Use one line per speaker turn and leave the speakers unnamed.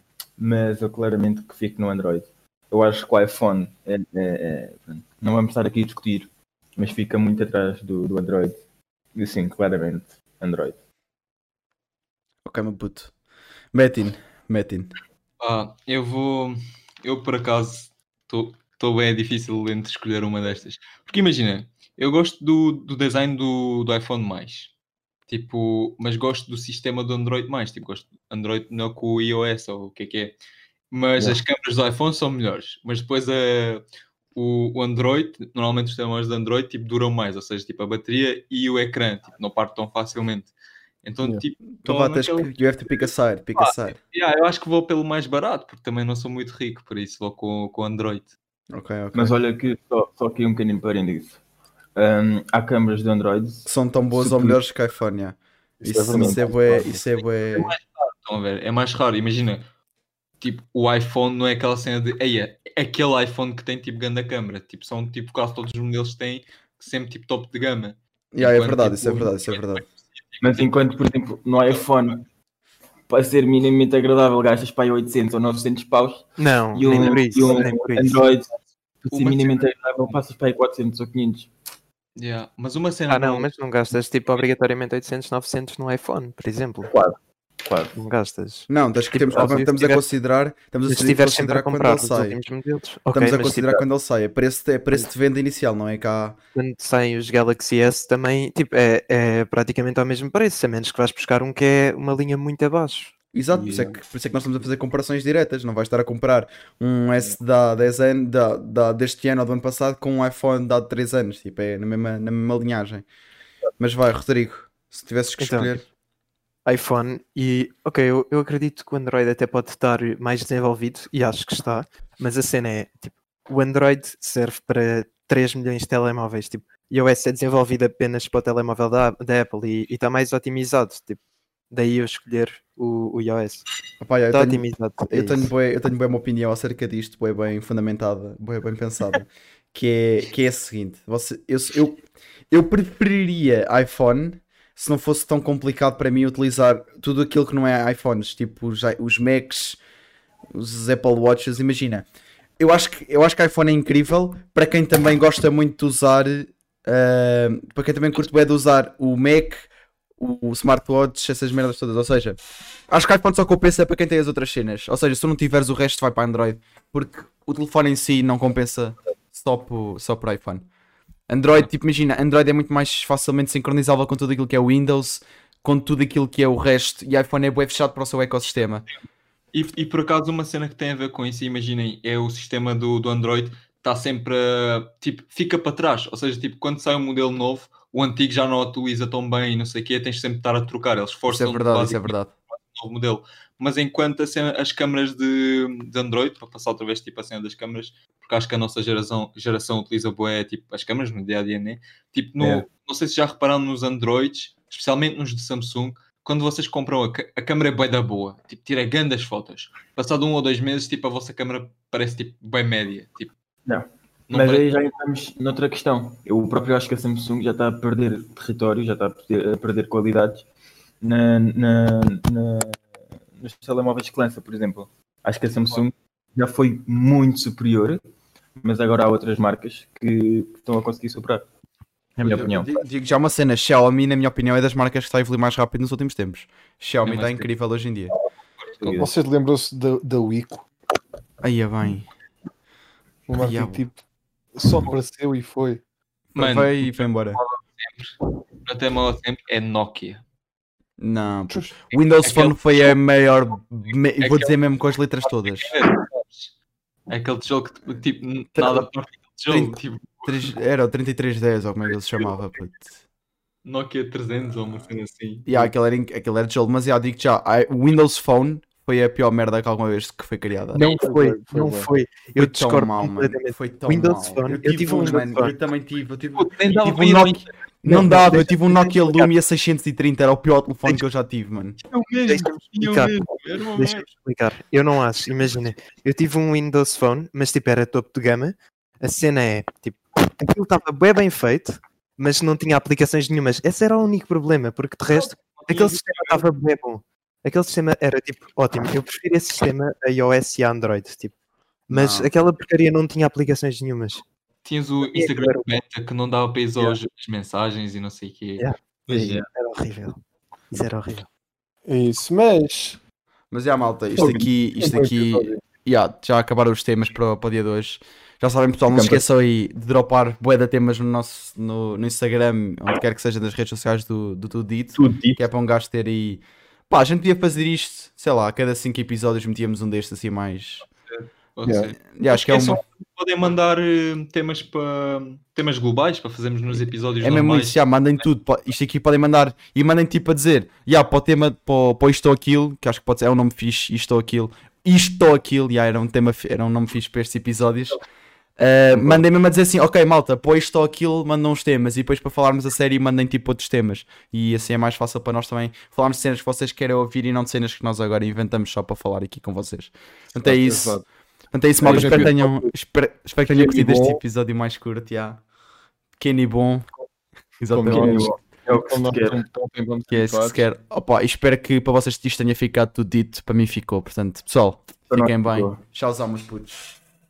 mas eu claramente que fico no Android. Eu acho que o iPhone, é- é- é- não vamos estar aqui a discutir, mas fica muito atrás do, do Android. E sim, claramente, Android.
Ok, meu puto. Metin. Metin.
Pá, eu vou. Eu por acaso estou bem difícil entre escolher uma destas. Porque imagina, eu gosto do, do design do, do iPhone mais. Tipo, mas gosto do sistema do Android mais. Tipo, gosto do Android melhor que o iOS ou o que é que é. Mas as câmeras do iPhone são melhores. Mas depois a, o, o Android, normalmente os telemóveis de Android tipo, duram mais, ou seja, tipo, a bateria e o ecrã tipo, não parte tão facilmente. Então,
Yeah.
tipo,
Então
tô
vá, tens que.
naquela-
You have to pick a side, pick a side.
Yeah, eu acho que vou pelo mais barato, porque também não sou muito rico, por isso vou com, com Android.
Ok, ok.
Mas olha que só, só aqui um bocadinho de parênteses. Ahm, há câmaras de Android,
Que São tão boas ou
Super-
melhores que iPhone, yeah.
Isso é
Isso,
verdade.
isso é bué, isso é bué.
Estão a ver? É mais raro, imagina. Tipo, o iPhone não é aquela cena de. Eia, é aquele iPhone que tem tipo grande câmera. Tipo, são tipo quase todos os modelos que têm sempre tipo top de gama.
Yeah, é
Enquanto,
verdade,
tipo,
isso é verdade, isso é verdade.
mas enquanto, por exemplo, no iPhone para ser minimamente agradável, gastas para aí 800 ou 900 paus.
Não,
E um,
nem por isso.
e um
nem por isso.
Android, para ser
Uma
minimamente agradável, passas para aí 400 ou 500.
Yeah. Mas uma cena.
Ah, não,
boa-
mas não gastas tipo obrigatoriamente 800, 900 no iPhone, por exemplo.
Claro, claro.
Não gastas.
Não, das que temos,
Tipo,
estamos
se
a
tiver-
considerar. Estamos a
Mas se tiveres sempre
considerar
a
quando
comprar
ele
os
sai.
últimos modelos, ok,
Estamos a
mas
considerar
tipo,
quando ele sai. É preço, de- é preço de venda inicial, não é? Cá.
quando saem os Galaxy S também, tipo, é, é praticamente ao mesmo preço, a menos que vais buscar um que é uma linha muito abaixo.
Exato, por, isso é que, por isso é que nós estamos a fazer comparações diretas. Não vais estar a comprar um S da 10 anos, da, da- deste ano ou do ano passado com um iPhone de há 3 anos. Tipo, é na mesma, na mesma linhagem. Mas vai, Rodrigo, se tivesses que
Então.
escolher.
iPhone e ok, eu, eu acredito que o Android até pode estar mais desenvolvido e acho que está, mas a cena é tipo, o Android serve para 3 milhões de telemóveis, tipo, iOS é desenvolvido apenas para o telemóvel da, da Apple e e está mais otimizado, tipo, daí eu escolher o, o iOS.
Opá, eu
Está
tenho-
otimizado. é
Eu tenho,
isso.
bué, eu tenho bué uma opinião acerca disto, bué bem fundamentada, bué bem pensada, que é, que é a seguinte, você, eu, eu, eu preferiria iPhone se não fosse tão complicado para mim utilizar tudo aquilo que não é iPhones, tipo os, i- os Macs, os Apple Watches, imagina. Eu acho, que, eu acho que iPhone é incrível para quem também gosta muito de usar, ah, para quem também curte bem de usar o Mac, o, o smartwatch, essas merdas todas, ou seja... Acho que iPhone só compensa para quem tem as outras cenas. Ou seja, se tu não tiveres o resto, vai para Android. Porque o telefone em si não compensa só por, só por iPhone. Android, tipo, imagina, Android é muito mais facilmente sincronizável com tudo aquilo que é o Windows, com tudo aquilo que é o resto. E iPhone é bem fechado para o seu ecossistema.
E, e por acaso uma cena que tem a ver com isso, imaginem, é o sistema do, do Android está sempre a, tipo, fica para trás. Ou seja, tipo, quando sai um modelo novo, o antigo já não atualiza tão bem e não sei o quê, tens de sempre de estar a trocar. Eles
Isso
forçam
é verdade, isso é
basicamente
verdade.
um novo modelo. Mas enquanto a cena- as câmaras de, de Android, para passar outra vez tipo, a cena das câmaras, porque acho que a nossa geração, geração utiliza boé, tipo, as câmaras no dia a dia, né? Tipo, no,
É.
não sei se já repararam nos Androids, especialmente nos de Samsung, quando vocês compram a, ca- a câmera é bué da boa, tipo, tira grandes fotos. Passado um ou dois meses, tipo, a vossa câmera parece tipo bem média. Tipo,
Não.
não
Mas
parece-
aí já entramos noutra questão. Eu próprio acho que a Samsung já está a perder território, já está a perder, a perder qualidades na, na, na- nos telemóveis que lança, por exemplo. Acho que a Samsung já foi muito superior, mas agora há outras marcas que, que estão a conseguir superar. É a minha opinião.
Digo- Digo já uma cena, Xiaomi, na minha opinião, é das marcas que está a evoluir mais rápido nos últimos tempos. Xiaomi
É, mas
está
que-
incrível hoje em dia.
Vocês lembram-se da, da Wico?
Aí é bem.
Uma marca
Diabo.
que tipo só apareceu e foi.
Mano,
Veio e foi embora.
até mal sempre é Nokia.
Não,
Tchus.
Windows
Aquele-
Phone foi a maior. me- Vou
Aquele-
dizer mesmo com as letras todas.
É aquele tijolo que tipo, n- nada para aquele tijolo,
Trinta.
tipo,
Três- Era o 3310 ou como é que ele se chamava. Puto.
Nokia 300 ou uma cena assim.
Yeah, aquele, era, inc- aquele era de gelo, mas yeah, digo já, a- o Windows Phone foi a pior merda que alguma vez que foi criada.
Não foi,
foi
não
bem.
foi.
Eu
tão
discordo
mal, mano.
completamente.
Foi tão
Windows
mal.
Phone, eu tive um
uns,
Windows
mano.
Phone.
Eu também tive. Eu tive,
Puta, nem
eu
dava
tive
para
um
ir ao
Nokia. Não,
Não,
dava, eu
deixa-
tive um
deixa-me
Nokia
explicar.
Lumia 630, era o pior telefone que eu já tive, mano.
Eu mesmo,
Deixa-me
eu
explicar.
mesmo, era uma
Deixa-me
merda.
explicar. Eu não acho, imagina. Eu tive um Windows Phone, mas tipo era topo de gama. A cena é, tipo, aquilo estava bem bem feito, mas não tinha aplicações nenhumas. Esse era o único problema, porque de resto, aquele sistema estava bem bom. Aquele sistema era tipo ótimo. Eu prefiro esse sistema a iOS e a Android, tipo. Mas
Não.
aquela porcaria não tinha aplicações nenhumas.
Tinhas o Instagram Beta que não dava para ir
Yeah.
aos- às mensagens e não sei o quê. é,
Yeah.
Mas,
E Era horrível. Isso era horrível.
É isso, mas.
Mas já, malta, isto
Ok.
aqui. Isto
Então,
aqui Ya, já acabaram os temas para, o- para o dia de hoje. Já sabem, pessoal, não se
Ficamos
esqueçam aí de dropar bué de temas no nosso no, no Instagram, onde quer que seja, nas redes sociais do, do Tudo Dito,
Tudo tipo, dito.
que é para um gajo ter aí. Pá, a gente podia fazer isto, sei lá, a cada 5 episódios metíamos um destes assim mais.
pode
Yeah.
ser.
Ya, acho que é,
Esqueçam,
uma...
Podem mandar eh, temas para temas globais para fazermos nos episódios
é mesmo
normais.
isso, já, mandem tudo. po- Isto aqui podem mandar e mandem tipo a dizer, já, para o tema, para, o- para o isto ou aquilo, que acho que pode ser, é um nome fixe, isto ou aquilo, isto ou aquilo, já, era, um tema, fi- era um nome fixe para estes episódios. Uh, mandem mesmo a dizer assim, ok malta, põe isto ou aquilo, mandam uns temas e depois para falarmos a série mandem tipo outros temas e assim é mais fácil para nós também falarmos de cenas que vocês querem ouvir e não de cenas que nós agora inventamos só para falar aqui com vocês. Portanto é isso,
Exato.
portanto é isso malta,
Seja
espero que
pior.
tenham, espero, espero que tenham
Pequeno e
curtido este
bom.
episódio mais curto, já. pequeno e bom,
Como
exatamente,
que é?
Eu- É o que se
Então,
quer.
não, então, então, vamos
Que é isso que se
habituar.
quer. Opa, espero que para vocês isto tenha ficado tudo dito. Para mim ficou. Portanto, pessoal,
Para nós
fiquem bem.
ficou.
Tchauzão, meus putos.